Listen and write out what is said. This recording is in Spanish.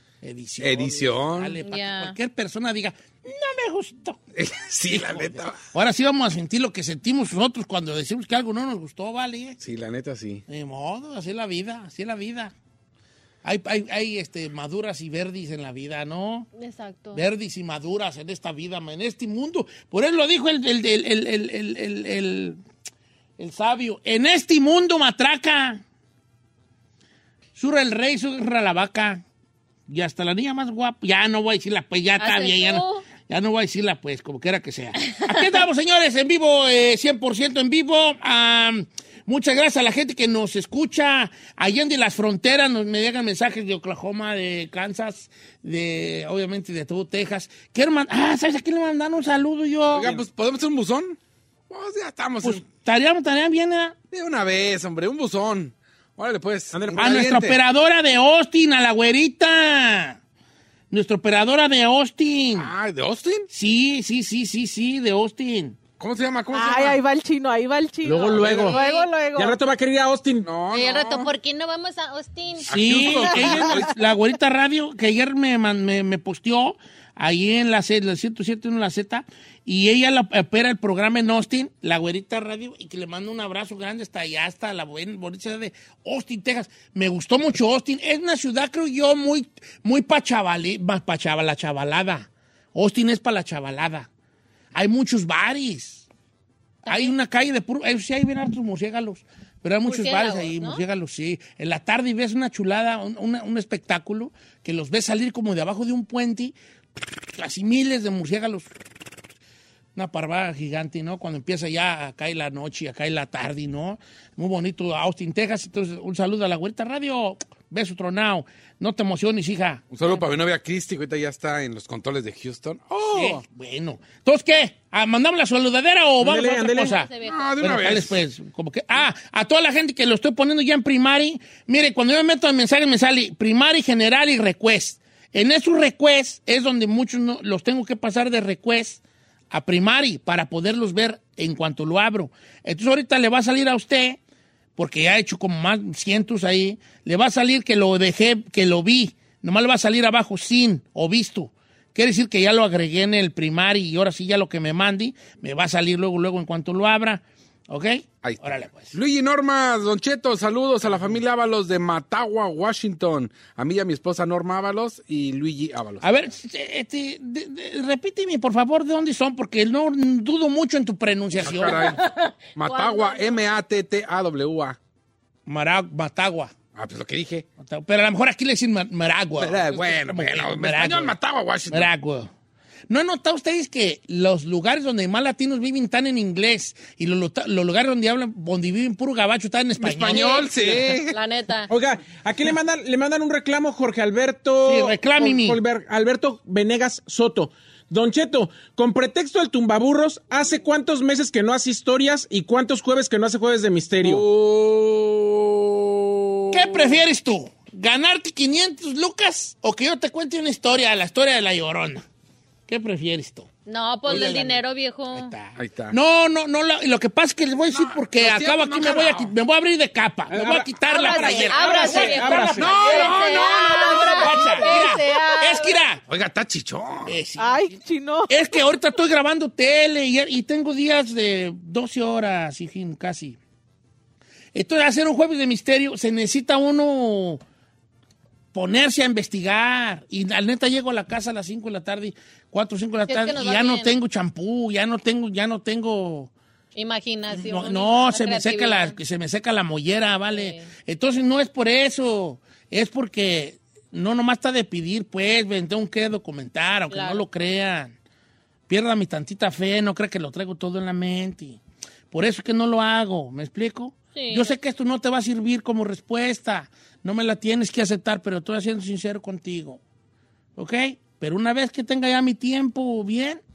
edición. Edición. Dale, para Ya. que cualquier persona diga, no me gustó. eh, sí, la neta. Ahora sí vamos a sentir lo que sentimos nosotros cuando decimos que algo no nos gustó, ¿vale? Sí, la neta, sí. Ni modo, así es la vida, así es la vida. Hay, hay, hay, este, maduras y verdis en la vida, ¿no? Exacto. Verdis y maduras en esta vida, en este mundo. Por eso lo dijo el, el, el, el, el, el, el- el- el sabio. En este mundo, matraca. Surra el rey, surra la vaca. Y hasta la niña más guapa. Ya no voy a decirla, pues ya está Haces bien. Ya no, tú. ya no voy a decirla, pues, como quiera que sea. Aquí estamos, señores, en vivo, eh, 100% en vivo. Am, muchas gracias a la gente que nos escucha. Allende las fronteras nos me llegan mensajes de Oklahoma, de Kansas, de, obviamente, de todo Texas. Quiero mandar, ah, ¿sabes a quién le mandaron un saludo yo? Oiga, pues, ¿podemos hacer un buzón? Pues ya estamos. pues, en- tareamos, tareamos bien, ¿eh? De una vez, hombre, un buzón. Órale, pues. Ándale, A nuestra Caliente. operadora de Austin, a la güerita. Nuestra operadora de Austin. Ah, ¿de Austin? Sí, sí, sí, sí, sí, de Austin. ¿Cómo se llama? ¿Cómo se Ay, llama? ahí va el chino, ahí va el chino. Luego, luego. Luego, luego. Ya al rato va a querer ir a Austin. No, Y el no. rato, ¿por qué no vamos a Austin? Sí, ella es la güerita radio que ayer me, man- me, me posteó ahí en la, C- la 107 en la Z, y ella la, opera el programa en Austin, la güerita radio, y que le mando un abrazo grande hasta allá, hasta la buena bonita ciudad de Austin, Texas. Me gustó mucho Austin, es una ciudad, creo yo, muy, muy pa' chavali- ma- pa' chava- la chavalada. Austin es para la chavalada. Hay muchos bares. Hay una calle de puro. eh, sí, hay bien hartos murciélagos. Pero hay muchos Murciélagos, bares ahí, ¿no? murciélagos, sí. En la tarde ves una chulada, un, una- un espectáculo, que los ves salir como de abajo de un puente, así miles de murciélagos. Una parvada gigante, ¿no? Cuando empieza ya, acá y la noche, acá y la tarde, ¿no? Muy bonito, Austin, Texas. Entonces, un saludo a la Huerta Radio. Beso tronado. No te emociones, hija. Un saludo para mi novia Christy, que ahorita ya está en los controles de Houston. ¡Oh! Eh, bueno. Entonces, ¿qué? ¿Ah, ¿Mandamos la saludadera o vamos Ándele, a otra ándele. cosa? Se ve. Ah, de Bueno, una tal vez. es, pues, como que, ah, a toda la gente que lo estoy poniendo ya en primary, mire, cuando yo me meto en mensaje me sale primary, general y request. En esos request es donde muchos no- los tengo que pasar de request a primary para poderlos ver en cuanto lo abro. Entonces ahorita le va a salir a usted, porque ya he hecho como más cientos ahí, le va a salir que lo dejé, que lo vi, nomás le va a salir abajo sin o visto. Quiere decir que ya lo agregué en el primary y ahora sí ya lo que me mande me va a salir luego, luego en cuanto lo abra. ¿Ok? Ahí está. Órale, pues. Luigi Norma, Don Cheto, saludos a la familia Ábalos de Matagua, Washington. A mí y a mi esposa Norma Ábalos y Luigi Ábalos. A ver, este, de- de- repíteme por favor de dónde son, porque no dudo mucho en tu pronunciación. Ah, Caray. Matagua, M-A-T-T-A-W-A. Mara- Matagua. Ah, pues lo que dije. Matagua. Pero a lo mejor aquí le dicen Ma- Maragua. Pero, bueno, Como bueno, que en Maragua. español Matagua, Washington. Maragua. ¿No han notado ustedes que los lugares donde más latinos viven están en inglés y los, lota- los lugares donde hablan, donde viven puro gabacho están en español? Español, sí. La neta. Oiga, aquí le mandan, le mandan un reclamo Jorge Alberto. Sí, reclámeme. Jorge Alber- Alberto Venegas Soto. Don Cheto, con pretexto del tumbaburros, ¿hace cuántos meses que no hace historias y cuántos jueves que no hace jueves de misterio? ¿Qué prefieres tú? ¿Ganarte 500 lucas o que yo te cuente una historia, la historia de la llorona? ¿Qué prefieres tú? No, pues Oiga, el la- dinero, viejo. Ahí está. Ahí está. No, no, no. Lo, lo que pasa es que les voy a decir porque lo acabo siento, no aquí, me, me voy a, lo- qui- me voy a abrir de capa. me voy a quitar la Ábrase, playera. ábrase, Ábrase, viejo. ábrase. No, no, no, no, no, no, no, Ábrase, mira, ábrase. Es que irá. Oiga, está chichón. Ay, chino. Eh, Es que ahorita estoy grabando tele y, y tengo días de 12 horas, hijín, casi. Entonces, hacer un jueves de misterio, se necesita uno ponerse a investigar. Y la neta llego a la casa a las 5 de la tarde, 4 o 5 de la Si es que tarde, nos y va ya no bien. tengo champú, ya no tengo, ya no tengo. Imaginación. No, no, la se me seca creatividad. la, se me seca la mollera, vale. Entonces no es por eso, es porque no nomás está de pedir, pues, ven, tengo que documentar, aunque Claro. no lo crean. Pierda mi tantita fe, no crea que lo traigo todo en la mente. Por eso es que no lo hago, ¿me explico? Sí. Yo sé que esto no te va a servir como respuesta, no me la tienes que aceptar, pero estoy siendo sincero contigo. ¿Ok? Pero una vez que tenga ya mi tiempo bien,